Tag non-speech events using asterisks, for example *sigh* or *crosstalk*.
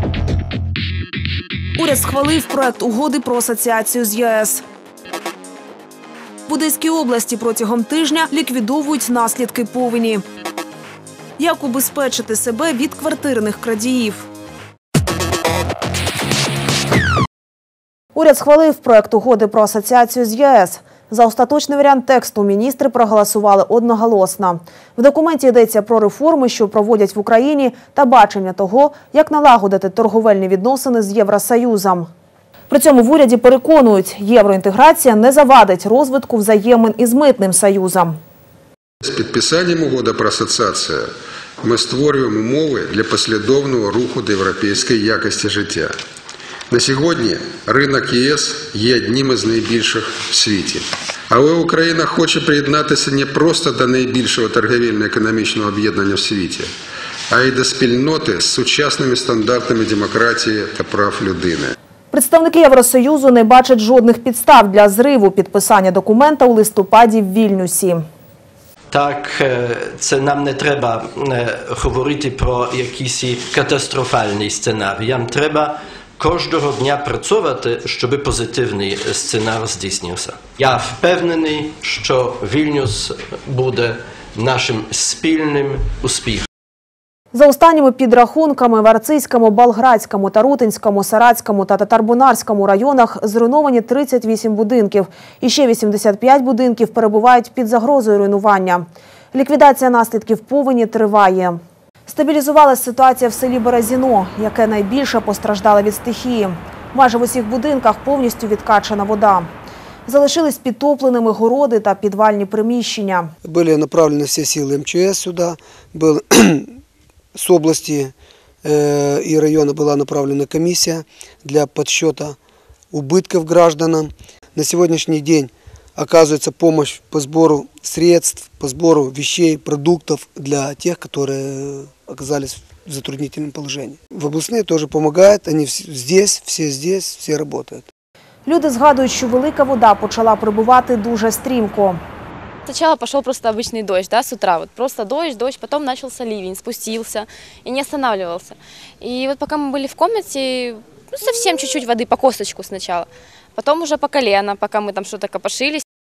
Уряд схвалив проект угоди про асоціацію з ЄС. В Одеській області протягом тижня ліквідовують наслідки повені. Як убезпечити себе від квартирних крадіїв? Уряд схвалив проект угоди про асоціацію з ЄС. За остаточний варіант тексту міністри проголосували одноголосно. В документі йдеться про реформи, що проводять в Україні, та бачення того, як налагодити торговельні відносини з Євросоюзом. При цьому в уряді переконують, євроінтеграція не завадить розвитку взаємин із митним союзом. З підписанням угоди про асоціацію ми створюємо умови для послідовного руху до європейської якості життя. На сьогодні ринок ЄС є одним із найбільших в світі. Але Україна хоче приєднатися не просто до найбільшого торговельно-економічного об'єднання в світі, а й до спільноти з сучасними стандартами демократії та прав людини. Представники Євросоюзу не бачать жодних підстав для зриву підписання документа у листопаді в Вільнюсі. Так, е, це нам не треба е, говорити про якісь катастрофальні сценарії. Нам треба кожного дня працювати, щоб позитивний сценар здійснився. Я впевнений, що Вільнюс буде нашим спільним успіхом. За останніми підрахунками в Арцизькому, Болградському, Тарутинському, Саратському та Татарбунарському районах зруйновані 38 будинків. І ще 85 будинків перебувають під загрозою руйнування. Ліквідація наслідків повені триває. Стабілізувалася ситуація в селі Березіно, яке найбільше постраждало від стихії. Майже в усіх будинках повністю відкачана вода. Залишились підтопленими городи та підвальні приміщення. Були направлені всі сили МЧС сюди, був, *clears throat* з області е, і району була направлена комісія для підсчету убитків гражданам. На сьогоднішній день оказывается помощь по сбору средств, по сбору вещей, продуктов для тех, которые оказались в затруднительном положении. В областные тоже помогают, они здесь, все здесь, все работают. Люди згадують, що велика вода почала прибувати дуже стрімко. Сначала пошел просто обычный дождь, да, с утра, вот просто дождь, дождь, потом начался ливень, спустился и не останавливался. И вот пока мы были в комнате, ну, совсем чуть-чуть воды, по косточку сначала, потом уже по колено, пока мы там что-то копошились.